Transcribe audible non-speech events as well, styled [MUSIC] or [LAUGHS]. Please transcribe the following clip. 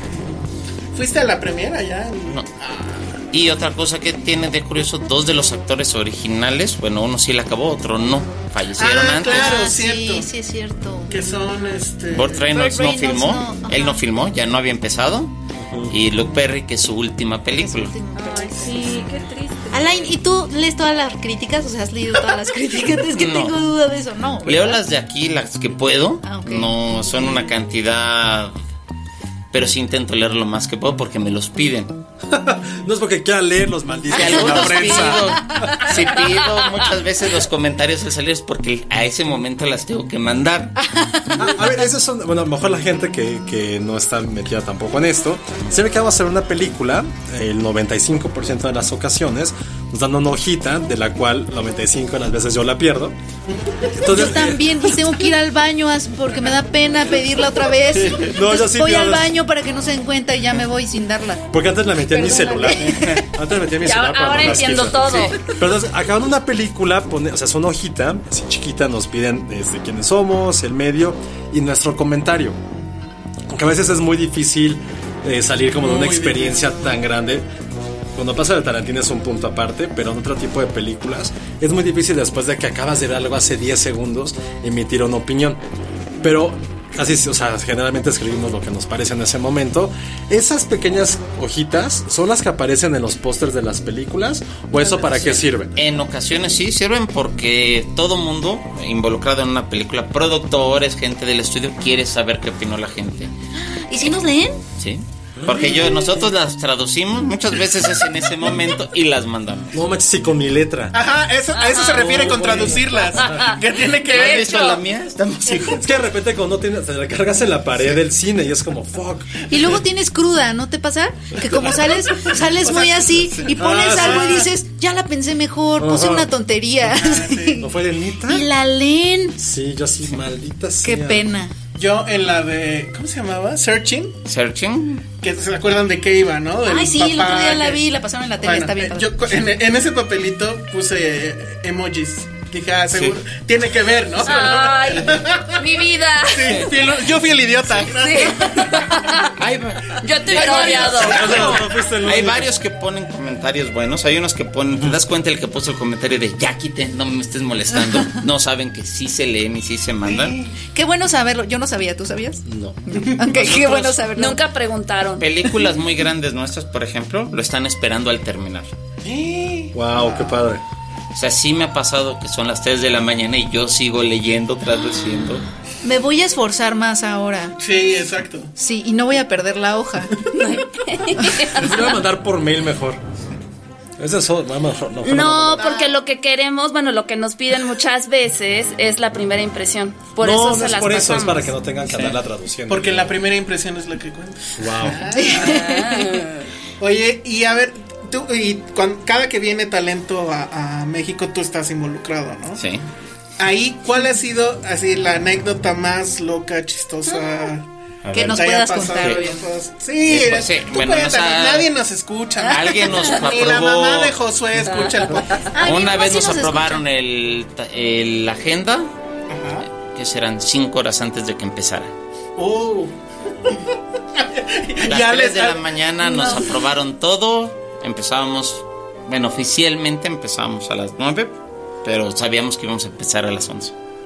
Fuiste a la primera ya. No. Y otra cosa que tiene de curioso, dos de los actores originales, bueno, uno sí la acabó, otro no, fallecieron Ah, antes. claro, Ah, cierto. Sí, sí, es cierto. Que son este. Burt Reynolds no Reynolds filmó, no, ajá. él no filmó, ya no había empezado. Y Luke Perry, que es su última película. Ay, sí, qué triste. Alain, ¿y tú lees todas las críticas? O sea, ¿has leído todas las críticas? Es que No. tengo duda de eso, ¿no? Leo ¿verdad? las de aquí, las que puedo. Ah, ok. No son una cantidad. Pero sí intento leer lo más que puedo porque me los piden. No es porque quieran leer los malditos Y de la algunos pido. prensa. Si pido muchas veces los comentarios al salir es porque a ese momento las tengo que mandar. A- A ver, esos son. Bueno, a lo mejor la gente que, que no está metida tampoco en esto. Siempre que vamos a ver una película, el 95% de las ocasiones nos dan una hojita, de la cual 95 de las veces yo la pierdo. Entonces, Yo también y tengo que ir al baño as- porque me da pena pedirla otra vez. Entonces, yo sí voy pido al las- baño para que no se den cuenta y ya me voy sin darla. Porque antes la metía en mi celular. Perdóname. [LAUGHS] Antes la metía en mi Ya, celular. para ahora mandar las entiendo quejas. todo. Pero entonces, acabando una película, pone, o sea, es una hojita, así chiquita, nos piden desde quiénes somos, el medio y nuestro comentario. Aunque a veces es muy difícil eh, salir como de una experiencia tan grande. Cuando pasa de Tarantino es un punto aparte, pero en otro tipo de películas es muy difícil después de que acabas de ver algo hace 10 segundos emitir una opinión. Pero casi, o sea, generalmente escribimos lo que nos parece en ese momento. ¿Esas pequeñas hojitas son las que aparecen en los pósters de las películas? ¿O eso para qué sirve? En ocasiones sí sirven porque todo mundo involucrado en una película, productores, gente del estudio, quiere saber qué opinó la gente. ¿Y si nos leen? ¿Sí? Porque yo, nosotros las traducimos muchas veces es en ese momento y las mandamos. No manches, sí, con mi [LAUGHS] letra. Ajá, eso, a eso se refiere con [LAUGHS] traducirlas. Que tiene que ¿No has ver. visto la mía? Estamos igual. Es que de repente cuando no tienes, te la cargas en la pared del cine y es como fuck. Y luego tienes cruda, ¿no te pasa? Que como sales, sales muy así y pones Ah, algo y dices, ya la pensé mejor, puse una tontería. ¿No fue de Nita? [LAUGHS] Y la leen. Sí, yo así, maldita Qué sea. pena. Yo en la de. ¿Cómo se llamaba? Searching. Searching. Que se acuerdan de qué iba, ¿no? Del Ay, sí, el papá otro día la que- vi, la pasaron en la tele, Bueno, está bien. eh, padre. yo co- en, en ese papelito puse eh, emojis. Dije, ah, seguro. Tiene que ver, ¿no? Ay, mi vida. [LAUGHS] Sí, fui el- yo fui el idiota. Sí. Hay, va- Yo te hubiera odiado. No, no fuiste el hay único. varios que ponen comentarios buenos. Hay unos que ponen, te das cuenta el que puso el comentario de ya quiten, no me estés molestando. No saben que sí se leen y sí se mandan. Qué bueno saberlo. Yo no sabía, ¿tú sabías? No. [LAUGHS] Ok, qué bueno saberlo. [LAUGHS] Nunca preguntaron. Películas muy grandes nuestras, por ejemplo, lo están esperando al terminar. Wow, qué padre. O sea, sí me ha pasado que son las 3 de la mañana y yo sigo leyendo, traduciendo. Me voy a esforzar más ahora. Sí, exacto. Sí, y no voy a perder la [LAUGHS] hoja. Les voy a mandar por mail mejor. Ese es otro. vamos, No, fue No, porque lo que queremos, bueno, lo que nos piden muchas veces es la primera impresión. Por no, eso no se es las por eso, pasamos. es para que no tengan que andar la traducción. Porque la primera impresión es la que cuenta. Wow. Oye, y a ver, tú, y cuan- cada que viene talento a, a México, tú estás involucrado, ¿no? Sí. Ahí, ¿cuál ha sido así la anécdota más loca, chistosa? Ah. que nos te haya puedas pasado? contar. Sí, bien. sí, Sí, pues, sí. tú Bueno, cuéntale, nos ha- nadie nos escucha. Alguien nos [LAUGHS] Ni la aprobó. mamá de Josué escucha [LAUGHS] el podcast. Ay, mi Ah, Una mamá vez sí nos Ah, nos aprobaron el, ta- el- la agenda, que serán 5 horas antes de que empezara. Oh. A las [LAUGHS] ya 3 les de la da- mañana nos aprobaron todo. Empezábamos, bueno, oficialmente empezábamos a las 9, pero sabíamos que íbamos a empezar a las 11.